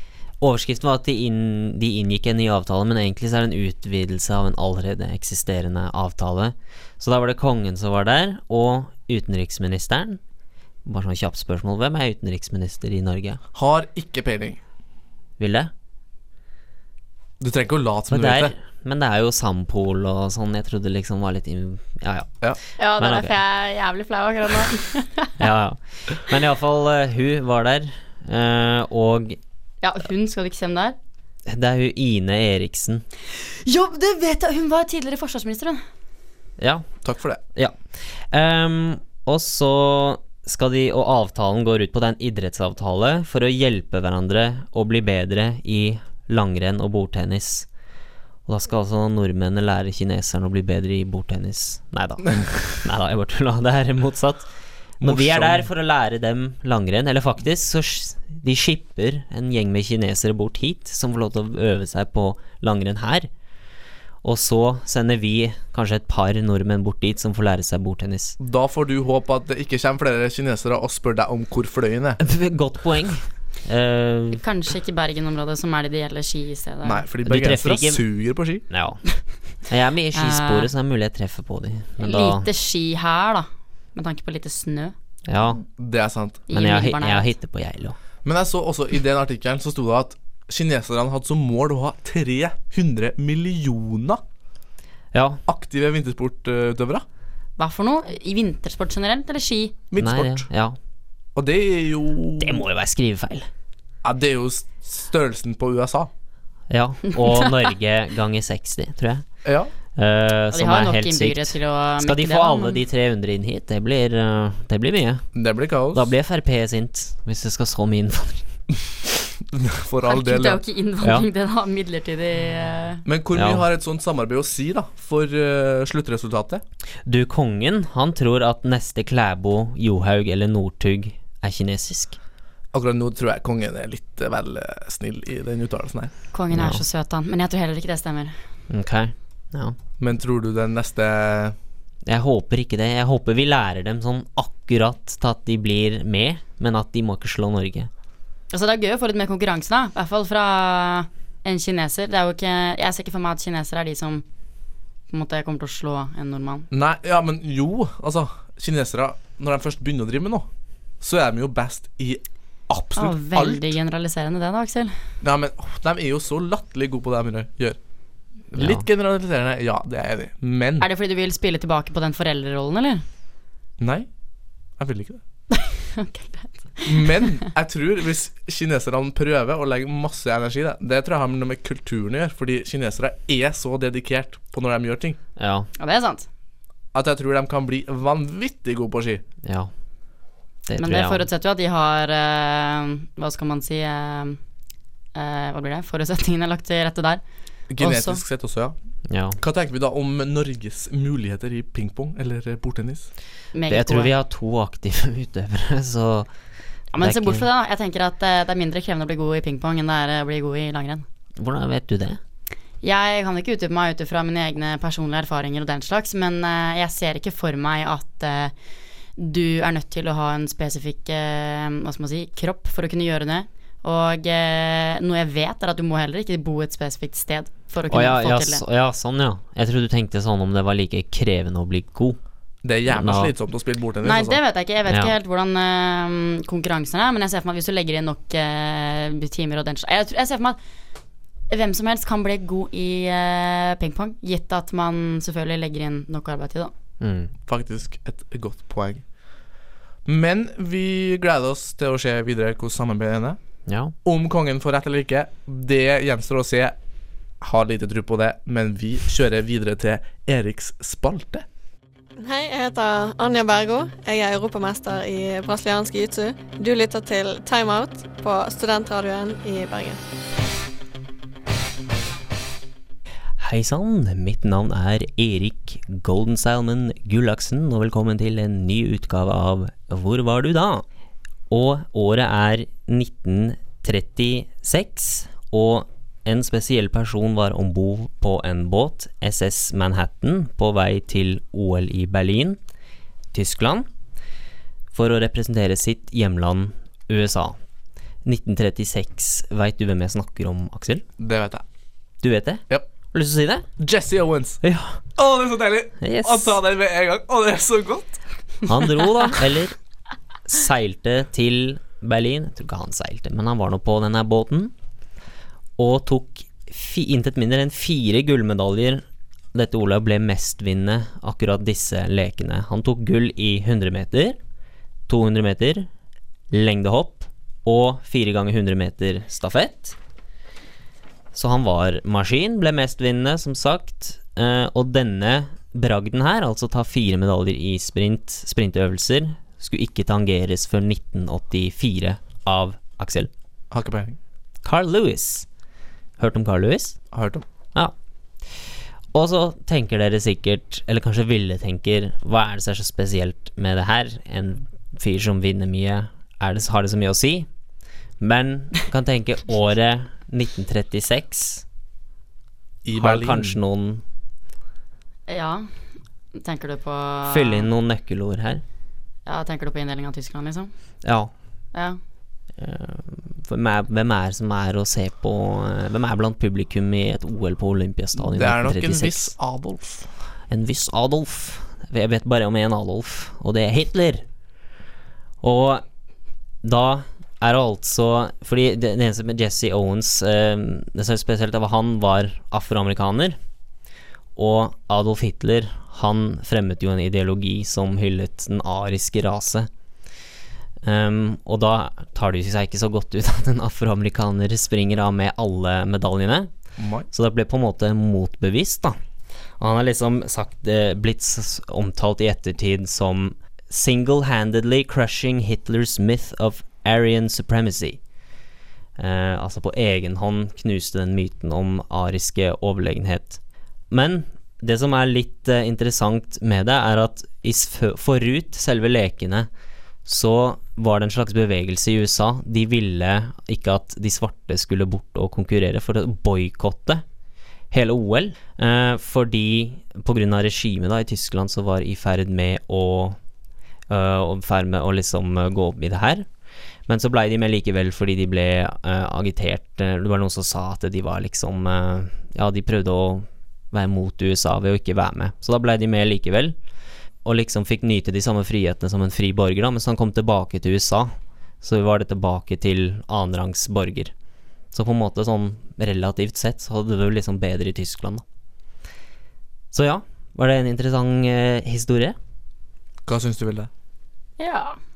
Overskriften var at de, inn, de inngikk en ny avtale, men egentlig så er det en utvidelse av en allerede eksisterende avtale. Så da var det kongen som var der, og utenriksministeren. Bare sånn kjapt spørsmål. Hvem er utenriksminister i Norge? Har ikke peiling. Ville? Du trenger ikke å late som Men du det, vet det. er, men det er jo Sampol og sånn. Jeg trodde liksom var litt in... Ja, ja. Ja. Ja, det Men er ok. derfor jeg er jævlig flau akkurat nå. ja, ja. Men iallfall, hun var der. eh, og Ja, hun skal du ikke se om det er. det er hun Ine Eriksen. Jo, det vet jeg! Hun var tidligere forsvarsminister, hun. Ja, Takk for det. Ja. Ehm, og så skal de, og avtalen går ut på det er en idrettsavtale for å hjelpe hverandre å bli bedre i langrenn og bordtennis. Og da skal altså nordmennene lære kineserne å bli bedre i bordtennis. Nei da, jeg bare tulla. Det er motsatt. Men vi er Morsom. der for å lære dem langrenn. Eller faktisk, så sh- de skipper en gjeng med kinesere bort hit, som får lov til å øve seg på langrenn her. Og så sender vi kanskje et par nordmenn bort dit som får lære seg bordtennis. Da får du håpe at det ikke kommer flere kinesere og spør deg om hvor fløyen er. Godt poeng. Eh, Kanskje ikke Bergen-området, som er det ideelle skistedet. Nei, fordi Du bergensere treffer ikke- suger på ski. ja. Jeg er med i skisporet, så det er mulig jeg treffer på de. Men da Eh, Lite ski her, da. Med tanke på lite snø. Ja. Det er sant. i Men jeg, har- umiddelbar jeg har nærhet. hytte på Geilo. Men jeg så også i den artikkelen så sto det at kineserne hadde som mål å ha 300 millioner Ja. aktive vintersportutøvere. Hva for noe? I vintersport generelt, eller ski? Nei, det, Midtsport. ja. Og det er jo det må jo være skrivefeil. ja, Det er jo s- størrelsen på USA. Ja. Og Norge ganger 60, tror jeg. Ja. Eh, Og de som har er nok helt innbyggere sykt. til å Skal de mekke få det, da, alle men- de 300 inn hit? Det blir, eh, det blir mye. Det blir kaos. Da blir Frp sint, hvis det skal så mye innvandring. For all Herregud, del. Det er ja. jo ikke innvandring, det da. Midlertidig eh, Men hvor Ja. mye har et sånt samarbeid å si da for eh, sluttresultatet? Du, kongen, han tror at neste Klæbo, Johaug eller Northug er kinesisk. Akkurat nå tror jeg kongen er litt eh, vel eh, snill i den uttalelsen her. Kongen Ja. er så søt, han. Men jeg tror heller ikke det stemmer. Ok. Ja. Men tror du den neste Jeg håper ikke det. Jeg håper vi lærer dem sånn akkurat til at de blir med, men at de må ikke slå Norge. Altså, det er gøy å få litt mer konkurranse, da. I hvert fall fra en kineser. Det er jo ikke, jeg ser ikke for meg at kinesere er de som på en måte kommer til å slå en nordmann. Nei, ja, men jo, altså Kinesere, når de først begynner å drive med noe Så er de jo best i absolutt Å, Ah, veldig alt generaliserende det da, Aksel. Nei, men åh, de er jo så latterlig gode på det de gjør Litt generaliserende, ja, det er de Men, Er det fordi du vil spille tilbake på den foreldrerollen, eller? nei, jeg vil ikke det Men, jeg tror hvis kineserne prøver å legge masse energi i det Det tror jeg har noe med kulturen å gjøre Fordi kinesere er så dedikert på når de gjør ting Ja, Ja, det er sant. At jeg tror de kan bli vanvittig gode på ski ja. Det Men tror det jeg også. forutsetter jo at de har eh, Hva skal man si eh, eh, Hva blir det? Forutsetningene er lagt til rette der. Genetisk Også. sett også, ja. Ja. Hva tenker vi da om Norges muligheter i pingpong eller eh, bordtennis? Meget Jeg tror gode. vi har to aktive utøvere, så Ja, men det er se bort ikke- fra det, da. Jeg tenker at eh, det er mindre krevende å bli god i pingpong enn det er eh, å bli god i langrenn. Hvordan vet du det? Jeg kan ikke utdype meg ut ifra mine egne personlige erfaringer og den slags, men eh, jeg ser ikke for meg at eh, du er nødt til å ha en spesifikk eh, hva skal man si, kropp for å kunne gjøre det. Og eh, noe jeg vet, er at du må heller ikke bo et spesifikt sted for å Å kunne ja, få ja, til det. så, ja, sånn ja. Jeg trodde du tenkte sånn om det var like krevende å bli god. Det er jævla Nå. slitsomt å spille bordtennis. Nei, altså. det vet jeg ikke. Jeg vet Ja. ikke helt hvordan eh, konkurransen er, men jeg ser for meg at hvis du legger inn nok eh, timer og den slags jeg, tror- jeg ser for meg at hvem som helst kan bli god i eh, pingpong, gitt at man selvfølgelig legger inn nok arbeid til det. Mm. Faktisk et godt poeng. Men vi gleder oss til å se videre hvordan samarbeidet ender. Ja. Om kongen får rett eller ikke, det gjenstår å se. Har lite tro på det, men vi kjører videre til Eriks spalte. Hei, jeg heter Anja Bergo. Jeg er europamester i brasiliansk jiu-jitsu. Du lytter til Timeout på studentradioen i Bergen. Hei sann, mitt navn er Erik Golden Salmon Gullaksen, og velkommen til en ny utgave av Hvor var du da? Og året er 1936, og en spesiell person var om bord på en båt, SS Manhattan, på vei til OL i Berlin, Tyskland, for å representere sitt hjemland USA. 1936, veit du hvem jeg snakker om, Aksel? Det vet jeg. Du vet det? Yep. Har du lyst til å si det? Jesse Owens. Ja. Å, det er så deilig! Yes. Han sa det med en gang. Å, det er så godt. Han dro, da. Eller seilte til Berlin. Jeg tror ikke han seilte, men han var nå på denne båten. Og tok fi, intet mindre enn fire gullmedaljer. Dette Olav ble mestvinnende akkurat disse lekene. Han tok gull i 100 meter, 200 meter, lengdehopp og 4 ganger 100 meter stafett. Så han var maskin, ble mestvinnende, som sagt. Eh, og denne bragden her, altså ta fire medaljer i sprint, sprintøvelser, skulle ikke tangeres før 1984 av Aksel. Har ikke peiling. Carl Lewis. Hørt om Carl Lewis? Hørt om. Ja. Og så tenker dere sikkert, eller kanskje ville tenker, hva er det som er så spesielt med det her? En fyr som vinner mye, er det, har det så mye å si? Men du kan tenke året 1936 I har Berlin. kanskje noen Ja. Tenker du på Fylle inn noen nøkkelord her. Ja, tenker du på inndelinga av Tyskland, liksom? Ja. Ja. Eh, Hvem er, hvem er som er å se på eh, Hvem er blant publikum i et OL på Olympiastadion? Det er nok en 1936? viss Adolf. En viss Adolf. Jeg vet bare om én Adolf, og det er Hitler. Og da er det altså Fordi det, det eneste med Jesse Owens eh, Det som er spesielt, var han var afroamerikaner. Og Adolf Hitler han fremmet jo en ideologi som hyllet den ariske rase. Ehm, og da tar det jo seg ikke så godt ut at en afroamerikaner springer av med alle medaljene. Nei. Så det ble på en måte motbevist, da. Og han har liksom sagt, eh, blitt s- omtalt i ettertid som Single-handedly crushing Hitlers myth of Aryan supremacy. Eh, altså på egen hånd knuste den myten om ariske overlegenhet. Men det som er litt eh, interessant med det, er at i s- fø- forut selve lekene så var det en slags bevegelse i USA. De ville ikke at de svarte skulle bort og konkurrere, for å boikotte hele OL. Eh, fordi pga. regimet da, i Tyskland så øh, var øh, i ferd med å eh, og ferd med å liksom eh, gå opp i det her. Men så blei de med likevel fordi de ble eh, agitert. Eh, Det var noen som sa at de var liksom eh, Ja, de prøvde å være mot USA ved å ikke være med. Så da blei de med likevel. Og liksom fikk nyte de samme frihetene som en fri borger, da. Mens han kom tilbake til USA, så var det tilbake til annenrangs borger. Så på en måte sånn relativt sett så hadde det jo liksom bedre i Tyskland, da. Så ja, var det en interessant eh, historie? Hva syns du, Vilde? Ja.